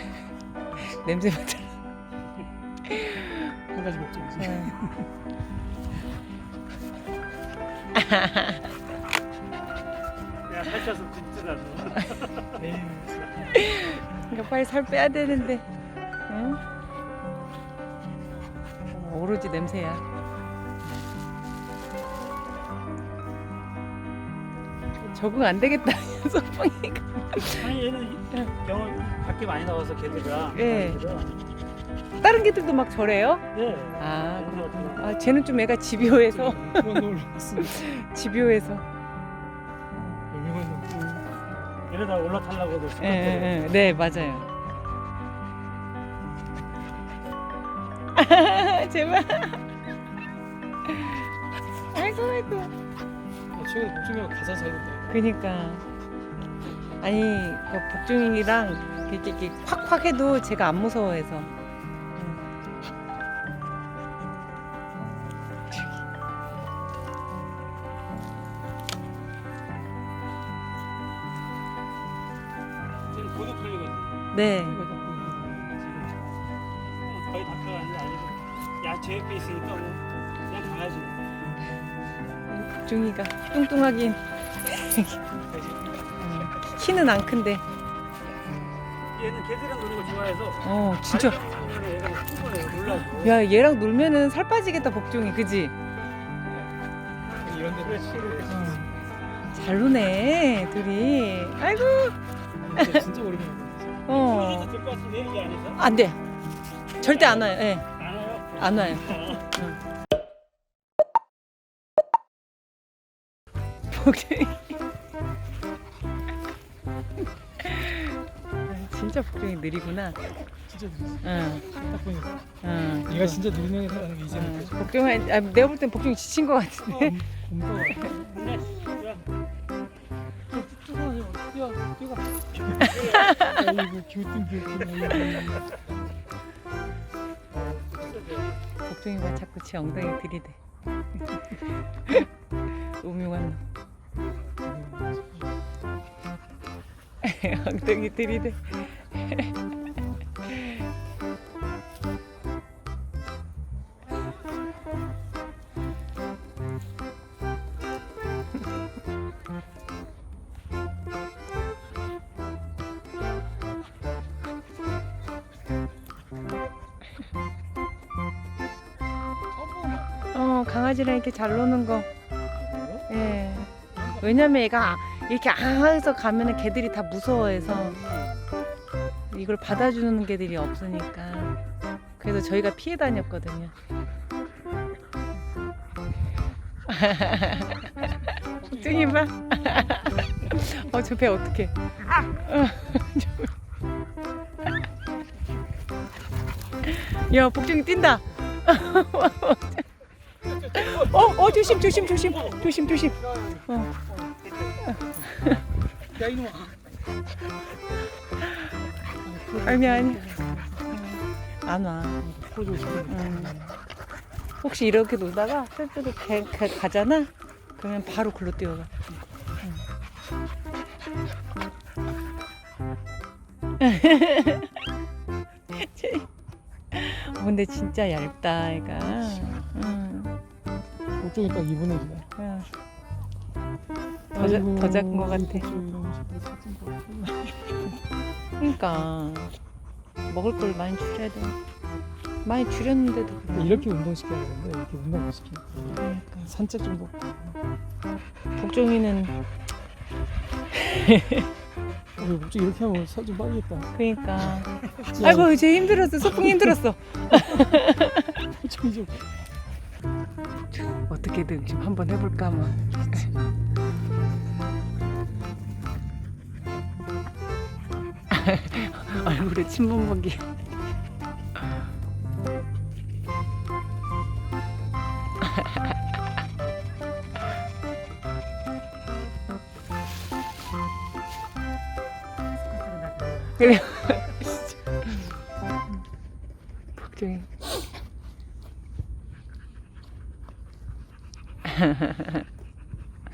냄새 맡아. 한 가지 목적이지. 야 살쪄서 굶지라도 에이, 그러니까 빨리 살 빼야 되는데. 응? 오로지 냄새야. 적응 안 되겠다. 소풍이가. 아니 얘는 경험 밖에 많이 나와서 걔들아 예. 걔들은. 다른 개들도 막 저래요? 네 아. 아 쟤는 좀 애가 집요해서. 집요해서. 이러다 올라타려고 해도 예, 예, 예. 네 맞아요. 제발. 아이고 아이고. 어, 최근에 목소리가 가사 잘 된다. 그니까 아니 그 복중이랑 이렇게, 이렇게 콱콱 해도 제가 안 무서워해서. 지금 고독 걸리거든 네. 거의 다 커가는데 아니고 야제 옆에 있으니까 뭐 그냥 강아지 복중이가 뚱뚱하긴 키는 안 큰데. 얘는 걔들이랑 노는 거 좋아해서 어 진짜. 놀라고 야 얘랑 놀면은 살 빠지겠다 복중이 그지? 이런 데 그렇지 그렇지 잘 노네 둘이. 아이고. 진짜, 오랜만에. 어. 안 돼. 절대 안 와요. 예. 안 와요 안 와요. 복중이. 진짜 복중이 느리구나. 진짜 느렸어. 응, 딱 보니까. 응. 얘가 진짜 애라는 게 이제는 응. 느껴져. 복중이, 아, 내가 볼 땐 복중이 지친 것 같은데. 뛰어, 뛰어가. 아이고, 교등, 교등. 아이고. 복중이가 자꾸 지 엉덩이 들이대. 음흉한 놈. 엉덩이 들이대. 어, 강아지랑 이렇게 잘 노는 거. 예. 왜냐면 얘가 이렇게 앙해서 가면은 개들이 다 무서워해서 이걸 받아주는 개들이 없으니까. 그래서 저희가 피해 다녔거든요. 복중이 봐. 어, 저 배 어떡해. 어, 저- 야, 복중이 뛴다. 어, 어, 조심, 조심, 조심, 조심, 조심. 어. 야, 이놈아. 아니, 아니. 안 와. 음. 혹시 이렇게 놀다가 저쪽에 개, 개 가잖아? 그러면 바로 글로 뛰어가. 어, 근데 진짜 얇다, 얘가. 응. 목적이 딱 2분의 1이다. 응. 더, 자, 더 작은 것 같아. 그러니까 먹을 걸 많이 줄여야 돼. 많이 줄였는데도 그래. 이렇게 운동시켜야 되는데 이렇게 운동 못 시키니까 그러니까. 산책 정도 복종이는 우리 목적 이렇게 하면 살 좀 빠지겠다 그러니까. 아이고 이제 힘들었어. 소풍 힘들었어. 좀 어떻게든 좀 한번 해볼까 뭐. 얼굴에 침범벅이. 그래. 맛있게